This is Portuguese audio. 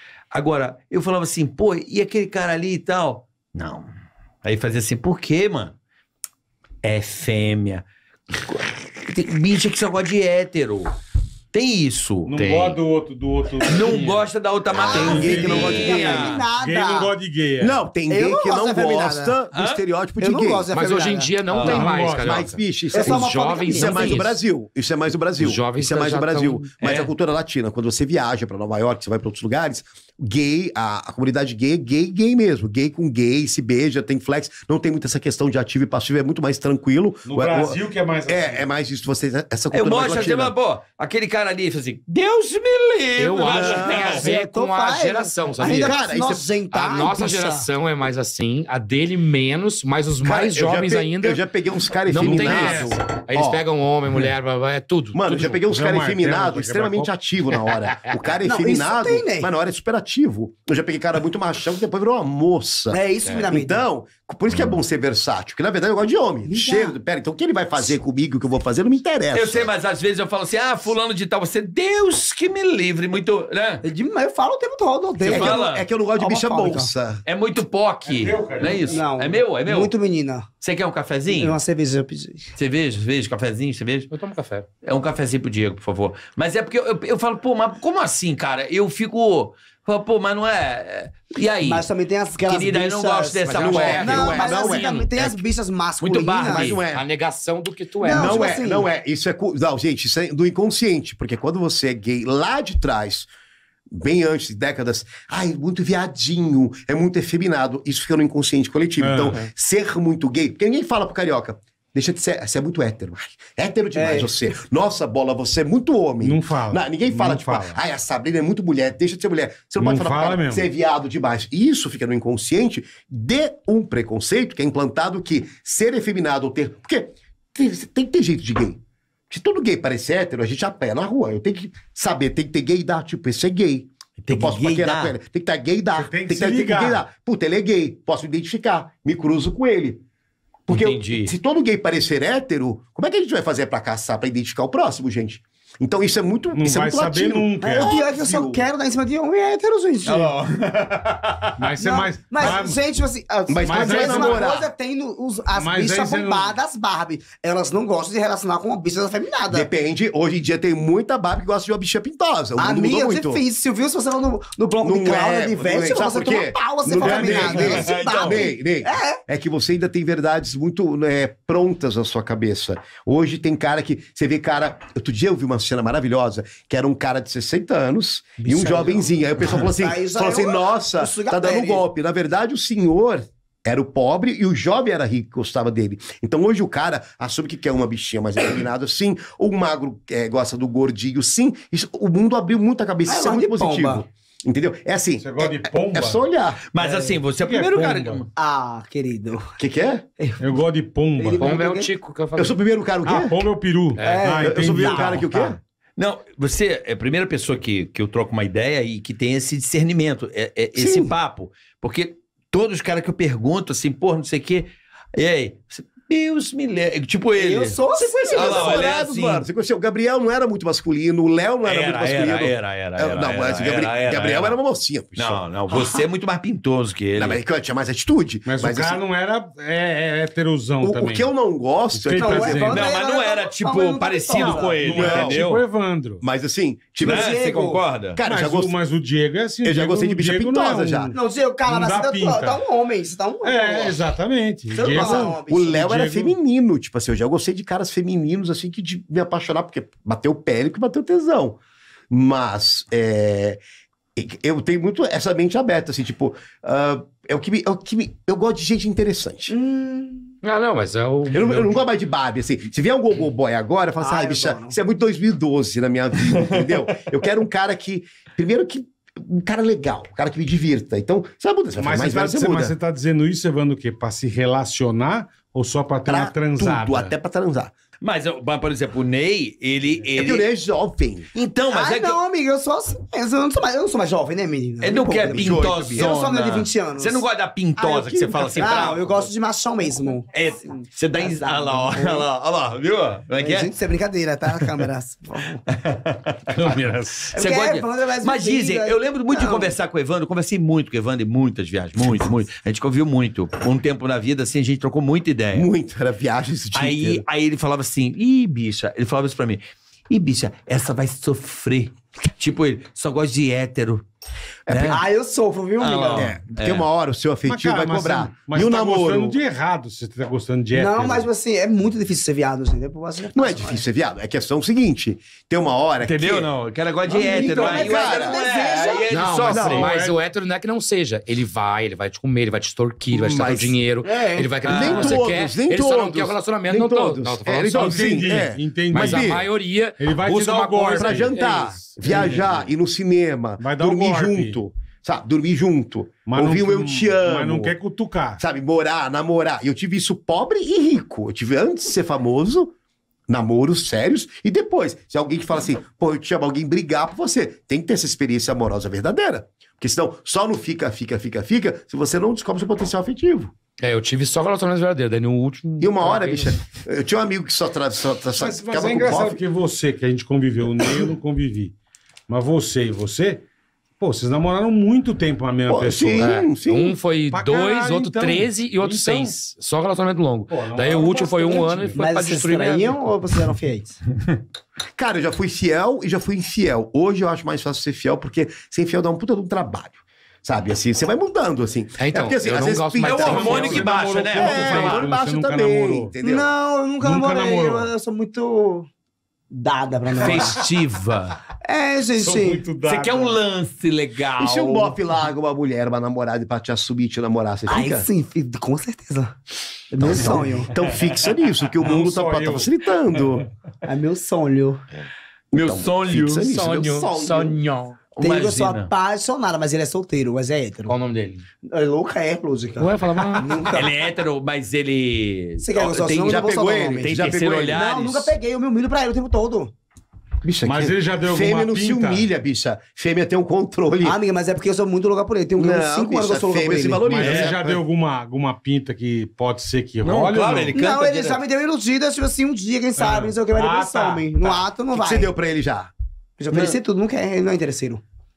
Agora, eu falava assim, pô, e aquele cara ali e tal? Não. Aí fazia assim, por quê, mano? É fêmea. Tem bicha que só gosta de hétero. Tem isso. Não Tem. gosta do outro, do outro. Não gosta da outra matéria. Tem gay que não gosta de gay. Nada. Gay não gosta de gay. é. Não, tem gay não que não gosta do estereótipo de gay. Mas hoje em dia não Ah, tem não mais, cara. Mas, bicho, isso é, Os uma jovens isso é mais do Brasil. Isso é mais do Brasil. Os jovens isso é mais do Brasil. Mas É. a cultura latina, quando você viaja pra Nova York, você vai pra outros lugares, gay, a, a comunidade gay é gay, gay mesmo. Gay com gay, se beija, tem flex. Não tem muito essa questão de ativo e passivo, é muito mais tranquilo. No O- o- Brasil que é mais assim. É, é mais isso, você, essa Eu cultura mais mostro assim, mas, pô, aquele cara ali, fala assim, Deus me livre. Eu acho que tem a ver eu tô com a pai, geração, sabia? Ainda Cara, cara, isso é- A nossa geração é mais assim, a dele menos, mas os Cara, mais eu jovens pe- ainda Eu já peguei uns caras não tem efeminados. essa. Aí eles Ó, pegam homem, mulher, blá, blá, é tudo. Mano, eu tudo já peguei uns caras efeminados, vai extremamente ativo na hora. O cara é efeminado, né? mas na hora é super ativo. Eu já peguei cara muito machão que depois virou uma moça. É isso, primeiramente. Então, por isso que é bom ser versátil, porque na verdade eu gosto de homem. Liga. Cheiro, pera, então o que ele vai fazer comigo, o que eu vou fazer, não me interessa. Eu sei, mas às vezes eu falo assim, ah, fulano de tal, você, Deus que me livre, muito, né? Mas eu falo o tempo todo, eu odeio. É que, eu, é que eu não gosto de bicha bolsa. É muito POC, É teu, cara? não é isso? Não. É meu, é meu? Muito menina. Você quer um É cafezinho? uma cerveja eu pedi. Cerveja, cerveja, cafezinho, cerveja? Eu tomo café. É um cafezinho pro Diego, por favor. Mas é porque eu, eu, eu falo, pô, mas como assim, cara? Eu fico, falo, pô, mas não é... é- E aí? Mas também tem as, aquelas Querida, eu bichas... não gosto dessa Mas não mulher. é, Não, não é, mas não assim, é. também tem É as bichas masculinas. Barbie. Mas não é. A negação do que tu é. Não, Não, tipo é, assim- não é. Isso é. Não, gente, isso é do inconsciente. Porque quando você é gay lá de trás, bem antes, décadas, ai, muito viadinho, é muito efeminado. Isso fica no inconsciente coletivo. É. Então, ser muito gay. Porque ninguém fala pro carioca. Deixa de ser. Você é muito hétero. Ai, hétero demais É. você. Nossa, bola, você é muito homem. Não fala. Não, ninguém fala, Não tipo, fala. ai, a Sabrina é muito mulher, deixa de ser mulher. Você não, Não pode falar fala cara mesmo. que você é viado demais. Isso fica no inconsciente de um preconceito que é implantado que ser efeminado ou ter. Porque tem, tem que ter jeito de gay. Se todo gay parecer hétero, a gente apanha na rua. Eu tenho que saber, tem que ter gaydar. Tipo, esse é gay. Tem eu que posso paquerar com ele. Tem que estar gaydar. Você tem que ter- se ter ligar. gaydar. Puta, ele é gay. Posso me identificar. Me cruzo com ele. Porque eu- Entendi. se todo gay parecer hétero, como é que a gente vai fazer pra caçar, pra identificar o próximo, gente? Então isso é muito, Não isso é vai muito saber latino. nunca. É, o pior é que eu só quero dar em cima de homem hétero, gente. Mas você é mais. Mas, mas- gente, tipo assim, Mas mas a aí mesma namorar. coisa tem no, os, as Mas bichas você não- bombadas Barbie. Elas não gostam de relacionar com uma bicha afeminada. Depende, hoje em dia tem muita Barbie que gosta de uma bichinha pintosa. O A minha é muito. difícil, viu? Se você for no, no bloco Não de Cláudia é, de é. Veste, você toma pau, você Não for é, afeminada. É. É que você ainda tem verdades muito é, prontas na sua cabeça. Hoje tem cara que. Você vê cara. Outro dia eu vi uma cena maravilhosa, que era um cara de 60 anos e um jovenzinho. Aí o pessoal falou assim: falou assim é nossa, tá dando daddy. golpe. Na verdade, o senhor. Era o pobre e o jovem era rico gostava dele. Então hoje o cara assume que quer uma bichinha mais efeminada, sim. O magro é, gosta do gordinho, sim. Isso, o mundo abriu muito a cabeça. Ah, Isso é muito positivo. pomba. Entendeu? É assim. Você gosta de é- pomba? É só olhar. Mas assim, você é o que é primeiro cara... pomba? Ah, querido. O que, que é? Eu gosto de pomba. Ele- Pomba é o Tico que eu falei. Eu sou o primeiro cara o quê? Ah, pomba é o peru. É. Ah, eu, sou o primeiro entendi. cara que o quê? Tá. Não, você é a primeira pessoa que, que eu troco uma ideia e que tem esse discernimento, é, é esse Sim. papo. Porque todos os caras que eu pergunto, assim, porra, não sei o quê, e aí? Você, Deus me leve. Tipo ele. Eu sou assim. Conheceu Ah, meus é namorados, assim. mano. Você conheceu? O Gabriel não era muito masculino, o Léo não era, muito Era, masculino. era, era, era, É, era, não, mas o Gabri- era, era, Gabriel era. era uma mocinha. puxa. Não, não, você é muito mais pintoso que ele. Não, mas tinha mais atitude. Mas, o cara assim, não era é, é heterosão o, também. o que eu não gosto é Não, que, por é exemplo. Não, mas não era, tipo, parecido com ele, Não é entendeu? tipo o Evandro. mas assim, tipo, Né? assim, Você concorda? cara, eu mas, já o, gostei. mas o Diego é assim. Eu o já gostei de o bicha é pintosa já. Não, Diego, cara, mas você tá, um homem, você tá um É, exatamente. Você não O. Léo era Diego- feminino, tipo assim, eu já gostei de caras femininos, assim, que de me apaixonar, porque bateu pele que bateu tesão. Mas, é, Eu tenho muito essa mente aberta, assim, tipo, ah, é o que me, é o que me- eu gosto de gente interessante. Hum, Ah, não, mas é o. Eu não, eu não gosto mais de Barbie, assim. Se vier um Gogo Boy agora, eu falo assim, Ah, ai, bicha, adoro. isso é muito 2012 na minha vida, entendeu? Eu quero um cara que, primeiro que, um cara legal, um cara que me divirta. Então, você vai mudar, você vai Mas mais você, tá, você- mas você tá dizendo isso, Evandro, o quê? Pra se relacionar ou só pra ter uma Pra transada? tudo, até pra transar. Mas, eu- mas, por exemplo, o Ney, ele. É porque o ele... Ney é jovem. Então, mas Ai, é que. não, amiga, eu sou assim. Eu não sou mais, eu não sou mais jovem, né, menina? Ele não quer pintosona. Eu não sou menina de 20 anos. Você não gosta da pintosa Ah, que você que- fala assim, Não, pra... eu gosto de machão mesmo. É, você dá... Olha lá, ó, olha lá, olha lá, viu? Como é que é? Gente, isso é brincadeira, tá? Câmeras. por favor. Câmeras. Você gosta de- Evandro mais Mas vivida. dizem, eu lembro muito de Não. conversar com o Evandro, eu conversei muito com o Evandro em muitas viagens, muito, muito. A gente conviveu muito. Um tempo na vida, assim, a gente trocou muita ideia. Muito, era viagem esse dia Aí, aí ele falava assim, ih, bicha, ele falava isso pra mim, ih, bicha, essa vai sofrer. Tipo, ele só gosta de hétero. Né? Ah, eu sofro, viu, Ah, ó. É, porque uma hora o seu afetivo vai cobrar. Você, mas e o você tá namoro? gostando de errado, se você tá gostando de hétero. Não, mas assim, é muito difícil ser viado, entendeu? Você já Não é difícil ser viado. É questão seguinte: tem uma hora Entendeu? que. Não, o cara gosta de hétero. mas, Aí o cara, hétero não é, Não, mas, não, mas é- o hétero não é que não seja. Ele vai, ele vai te comer, ele vai te extorquir, ele vai te dar Mas- dinheiro. É. Ele vai querer Nem que você todos, quer. nem ele só não todos. quer o relacionamento, Nem não todos. Não, tô É, falando ele só só- de- sim, Entendi, é. entendi. Mas a maioria ele vai te busca dar uma coisa. Pra É jantar, viajar, ir no cinema, Vai dar um dormir junto. Sabe? Dormir junto. Mas ouvir não- Eu Te Amo. Mas não quer cutucar. Sabe? Morar, namorar. E eu tive isso pobre e rico. Eu tive antes de ser famoso, namoros sérios, e depois, se alguém que fala assim, pô, eu te amo, alguém brigar por você. Tem que ter essa experiência amorosa verdadeira. Porque senão só não fica, fica, fica, fica, se você não descobre seu potencial afetivo. É, eu tive só relacionamentos verdadeiros. Daí no último. E uma hora, bicha, eu tinha um amigo que só, tra... só, só, só Mas, mas ficava é com engraçado porque você, que a gente conviveu, o Ney eu não convivi. Mas você e você, pô, vocês namoraram muito tempo a mesma Pô, pessoa. sim. É, sim. Um foi Pra dois, caralho, outro então. 13 e outro Então. seis. Só relacionamento longo. Pô, Daí o último foi um ano e foi Mas pra vocês destruir minha traíam vida. ou vocês eram fiéis? Cara, eu já fui fiel e já fui infiel. Hoje eu acho mais fácil ser fiel, porque ser fiel dá um puta de um trabalho. Sabe, assim, você vai mudando, assim. É, então, porque, assim, eu às não vezes gosto mais É o hormônio que baixa, né? É, baixo você nunca também, namorou. entendeu? Não, eu nunca, Nunca namorei. namorou. Eu, eu sou muito dada pra namorar. Festiva. É, Sou gente. muito Você quer um lance legal. E se um bofe larga uma mulher, uma namorada, pra te assumir e te namorar, você Aí fica? sim, fi- com certeza. É meu sonho. Então fixa nisso, que o Não mundo tá, só tá eu. facilitando. É meu sonho. Meu Então, sonho. fixa nisso, meu sonho. sonho. Tem eu sou apaixonada, mas ele é solteiro, mas é hétero. Qual o nome dele? É louca, é lógica. Ué, falava. ah, Nunca. Ele é hétero, mas ele. Você quer gostar tem, assim? Não, já não vou pegou ele? tem Já terceiro pegou ele? olhar. Não, nunca peguei. Eu me humilho pra ele o tempo todo. Bicha, Mas que- ele já deu Fêmea alguma não se pinta? humilha, bicha. Fêmea tem um controle. Ah, amiga, mas é porque eu sou muito louca por ele. Tem uns Não, 5 anos que eu sou louca por fêmea se ele. valoriza. Mas ele certo? já deu alguma, alguma pinta que pode ser que Não, role claro, não? ele canta Não, ele já me deu iludida, tipo assim, um dia, quem sabe, não sei o que, mas Ah, depois tá, some. No tá. ato não O que vai. você deu pra ele já? Eu já ofereci tudo, não quer, ele não é interesseiro.